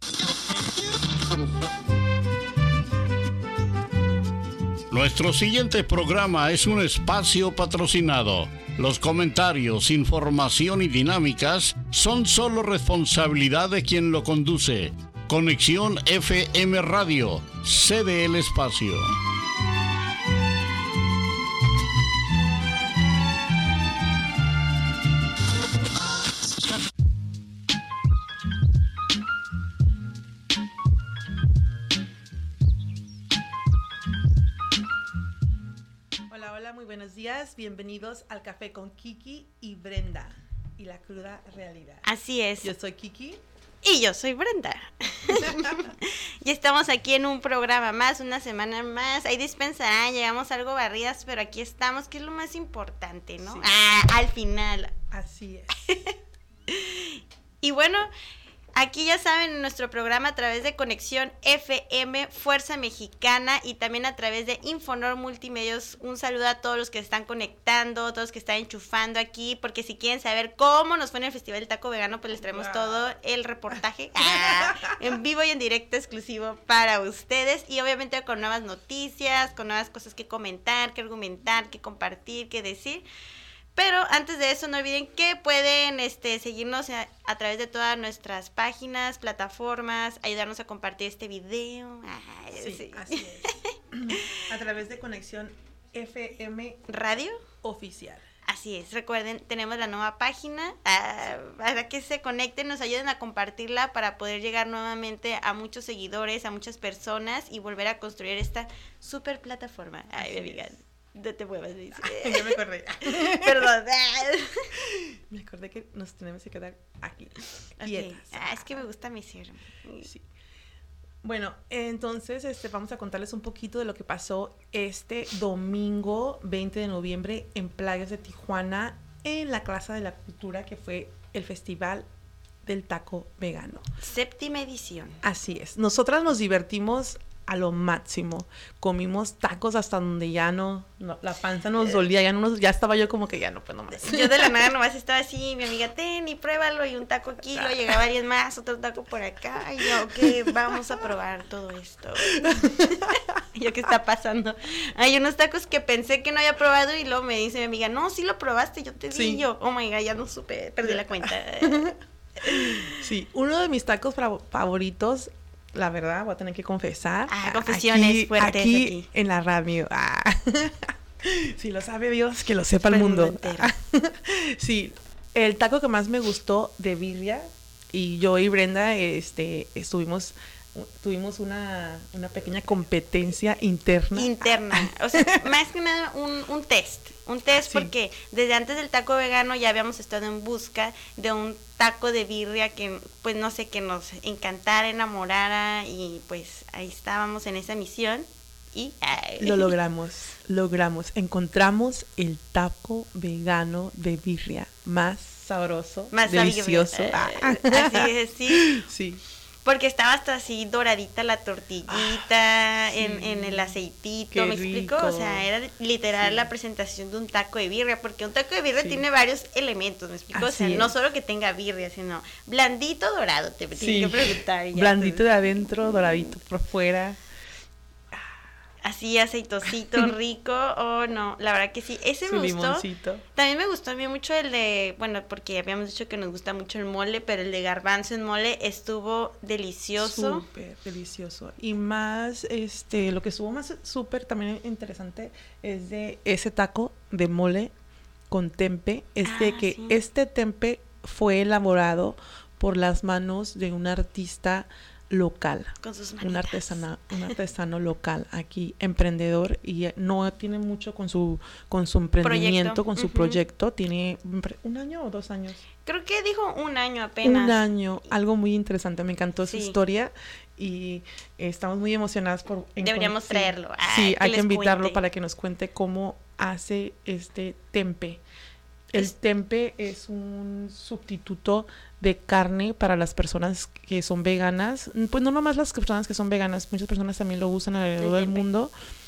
Nuestro siguiente programa es un espacio patrocinado. Los comentarios, información y dinámicas son solo responsabilidad de quien lo conduce. Conexión FM Radio, cede el espacio. Bienvenidos al Café con Kiki y Brenda y la cruda realidad. Así es. Yo soy Kiki. Y yo soy Brenda. y estamos aquí en un programa más, una semana más. Ahí dispensarán, llegamos algo barridas, pero aquí estamos, que es lo más importante, ¿no? Ah, al final. Así es. y bueno, Aquí ya saben, en nuestro programa a través de Conexión FM, Fuerza Mexicana y también a través de Infonor Multimedios. Un saludo a todos los que están conectando, todos los que están enchufando aquí, porque si quieren saber cómo nos fue en el Festival del Taco Vegano, pues les traemos todo el reportaje ah, en vivo y en directo exclusivo para ustedes. Y obviamente con nuevas noticias, con nuevas cosas que comentar, que argumentar, que compartir, que decir. Pero antes de eso, no olviden que pueden este, seguirnos a, través de todas nuestras páginas, plataformas, ayudarnos a compartir este video. sí, así es. a través de Conexión FM Radio Oficial. Así es, recuerden, tenemos la nueva página ah, para que se conecten, nos ayuden a compartirla para poder llegar nuevamente a muchos seguidores, a muchas personas y volver a construir esta super plataforma. Ay, no te muevas, dice. Yo me acordé. Perdón. me acordé que nos tenemos que quedar aquí. Ah, es que me gusta mi ser. Sí. Bueno, entonces este, vamos a contarles un poquito de lo que pasó este domingo 20 de noviembre en Playas de Tijuana, en la Plaza de la Cultura, que fue el Festival del Taco Vegano. Séptima edición. Así es. Nosotras nos divertimos a lo máximo. Comimos tacos hasta donde ya no, la panza nos eh. dolía, ya no ya estaba yo como que ya no puedo más. Yo de la nada nomás estaba así, mi amiga, ten y pruébalo, y un taco aquí, luego llegaba alguien más, otro taco por acá, y yo, ok, vamos a probar todo esto. yo, ¿qué está pasando? Hay unos tacos que pensé que no había probado, y luego me dice mi amiga, no, sí lo probaste, yo te di, yo, oh my god, ya no supe, perdí la cuenta. Sí, uno de mis tacos favoritos la verdad, voy a tener que confesar. Ah, confesiones fuertes aquí, en la radio. Ah. si lo sabe Dios, que lo sepa el mundo. sí, el taco que más me gustó de birria y yo y Brenda este estuvimos tuvimos una, una pequeña competencia interna. Interna, o sea, más que nada un, un test, un test porque desde antes del taco vegano ya habíamos estado en busca de un taco de birria que pues no sé, que nos encantara, enamorara y pues ahí estábamos en esa misión y lo logramos, logramos, encontramos el taco vegano de birria más sabroso, más delicioso. Así es, sí. Sí. Porque estaba hasta así doradita la tortillita ah, en, el aceitito, ¿me explico? O sea, era literal la presentación de un taco de birria, porque un taco de birria tiene varios elementos, ¿me explico? o sea, no solo que tenga birria, sino blandito dorado, te tengo que preguntar. Blandito de adentro, doradito por fuera así aceitosito rico o no, la verdad que sí, ese me gustó. También me gustó a mí mucho el de, bueno, porque habíamos dicho que nos gusta mucho el mole, pero el de garbanzo en mole estuvo delicioso. Súper delicioso. Y más, este, lo que estuvo más súper también interesante es de ese taco de mole con tempe, es de ah, que este tempe fue elaborado por las manos de un artista local. Con sus un artesano, un artesano local aquí, emprendedor y no tiene mucho con su con su emprendimiento, con su proyecto, tiene un año o dos años. Creo que dijo un año apenas. Un año, algo muy interesante, me encantó su historia y estamos muy emocionadas por Deberíamos traerlo. sí, hay que invitarlo para que nos cuente cómo hace este tempe El tempe es un sustituto de carne para las personas que son veganas. Pues no nomás las personas que son veganas, muchas personas también lo usan alrededor del mundo,